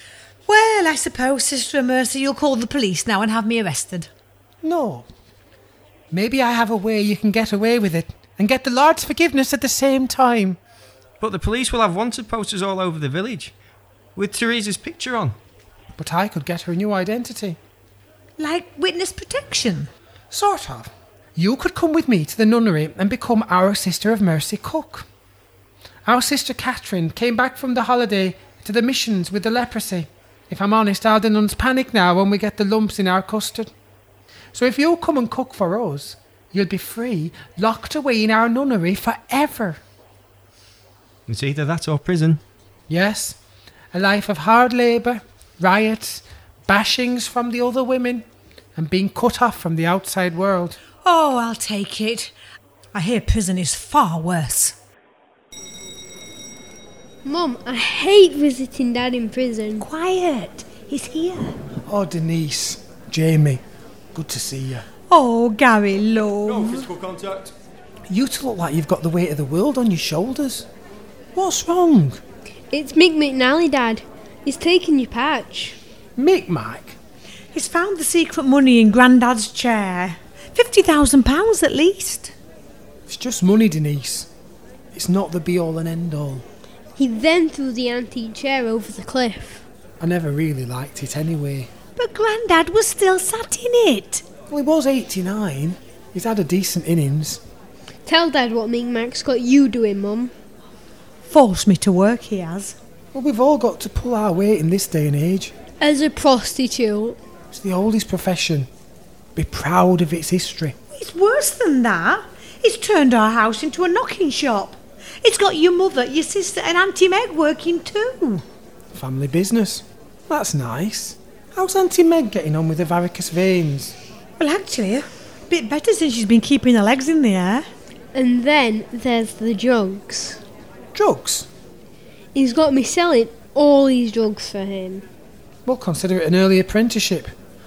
Well, I suppose, Sister of Mercy, you'll call the police now and have me arrested. No. Maybe I have a way you can get away with it and get the Lord's forgiveness at the same time. But the police will have wanted posters all over the village with Teresa's picture on. But I could get her a new identity. Like witness protection. Sort of. You could come with me to the nunnery and become our Sister of Mercy cook. Our sister Catherine came back from the holiday to the missions with the leprosy, If I'm honest, our nuns panic now when we get the lumps in our custard. So if you'll come and cook for us, you'll be free, locked away in our nunnery forever. It's either that or prison. Yes, a life of hard labour, riots, bashings from the other women, and being cut off from the outside world. Oh, I'll take it. I hear prison is far worse. Mum, I hate visiting Dad in prison. Quiet. He's here. Oh, Denise, Jamie, good to see you. Oh, Gary, love. physical contact. You two look like you've got the weight of the world on your shoulders. What's wrong? It's Mick McNally, Dad. He's taking your patch. Mick Mike? He's found the secret money in Grandad's chair. £50,000 at least. It's just money, Denise. It's not the be all and end all. He then threw the antique chair over the cliff. I never really liked it anyway. But Grandad was still sat in it. Well, he was 89. He's had a decent innings. Tell Dad what Mick Mac's got you doing, Mum. Forced me to work, he has. Well, we've all got to pull our weight in this day and age. As a prostitute. It's the oldest profession. Be proud of its history. It's worse than that. It's turned our house into a knocking shop. It's got your mother, your sister, and Auntie Meg working too. Family business. That's nice. How's Auntie Meg getting on with the varicose veins? Well, actually, a bit better since she's been keeping her legs in the air. And then there's the drugs. Drugs? He's got me selling all these drugs for him. We'll consider it an early apprenticeship.